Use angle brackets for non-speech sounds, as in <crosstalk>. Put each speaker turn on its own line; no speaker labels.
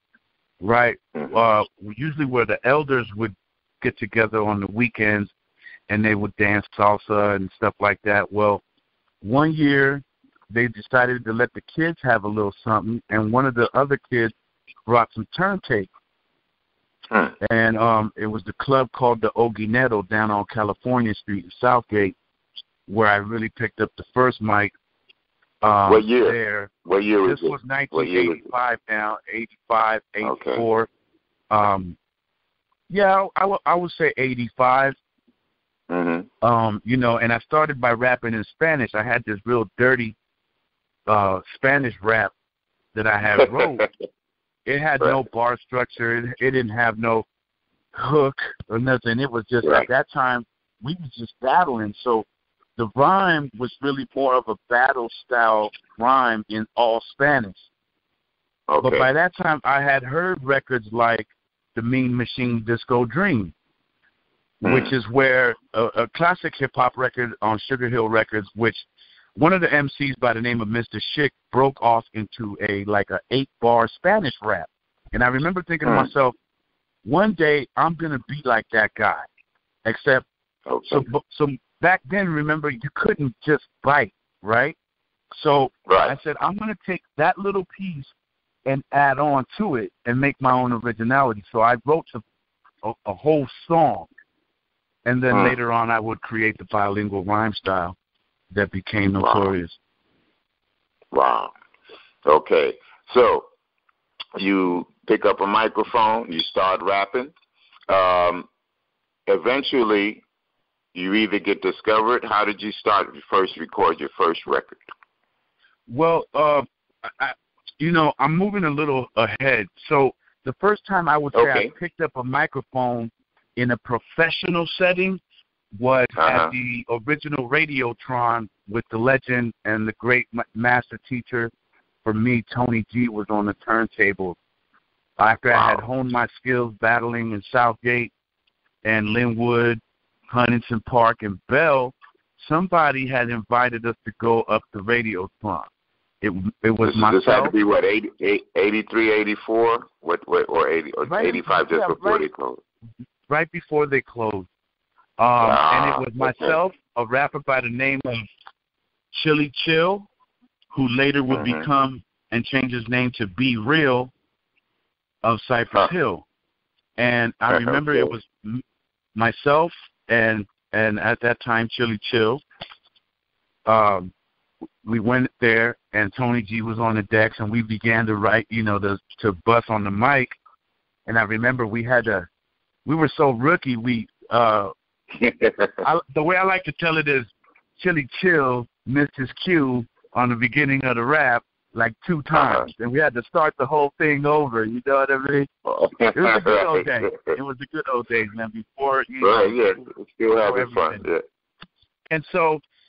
right?
Mhm.
Uh, usually where the elders would get together on the weekends, and they would dance salsa and stuff like that. Well, one year they decided to let the kids have a little something, and one of the other kids brought some turntables
Hmm.
and um it was the club called the Oginero down on California Street in Southgate where I really picked up the first mic Um,
what year?
There.
What year was it?
this
it?
was 1985 now, 85, 84.
Okay.
Um, yeah, I, w- I would say 85.
Mm-hmm.
Um, you know, and I started by rapping in Spanish. I had this real dirty uh Spanish rap that I had wrote. <laughs> it had no bar structure. It, it didn't have no hook or nothing. It was just
Right.
at that time we was just battling. So the rhyme was really more of a battle style rhyme in all Spanish.
okay.
But by that time, I had heard records like the Mean Machine Disco Dream,
Mm.
which is where a, a classic hip hop record on Sugar Hill Records, which one of the MCs by the name of Mr. Schick broke off into a like a eight bar Spanish rap. And I remember thinking to
Mm.
myself, one day I'm gonna be like that guy. Except
okay.
so so back then, remember you couldn't just bite, right? So
right.
I said, I'm going to take that little piece and add on to it and make my own originality. So I wrote a, a, a whole song. And then later on, I would create the bilingual rhyme style that became notorious.
Wow. Okay. So you pick up a microphone, you start rapping. Um, eventually, you either get discovered. How did you start first record your first record?
Well, uh, I, you know, I'm moving a little ahead. So the first time I would say
Okay.
I picked up a microphone in a professional setting was
Uh-huh.
at the original Radiotron with the legend and the great master teacher for me, Tony G, was on the turntable. After I had honed my skills battling in Southgate and Lynwood, Huntington Park, and Bell, somebody had invited us to go up the Radiotron. It it was
this, this had to be what 80, 83, 84, what, what or 80 or
Right,
85 just
yeah,
before
right.
they closed.
Right before they closed. Um, and it was myself, a rapper by the name of Chili Chill, who later would
Mhm.
become and change his name to B-Real of Cypress
Huh.
Hill. And I remember it was myself and and at that time Chili Chill. Um, we went there and Tony G was on the decks and we began to write, you know, to to bust on the mic. And I remember we had to we were so rookie we uh <laughs> I, the way I like to tell it is Chili Chill missed his cue on the beginning of the rap like two times, and we had to start the whole thing over. You know what I mean? It was a good old day. <laughs> It was the good old days, man. Before you know,
Right, yeah, still having fun. Yeah.
and so,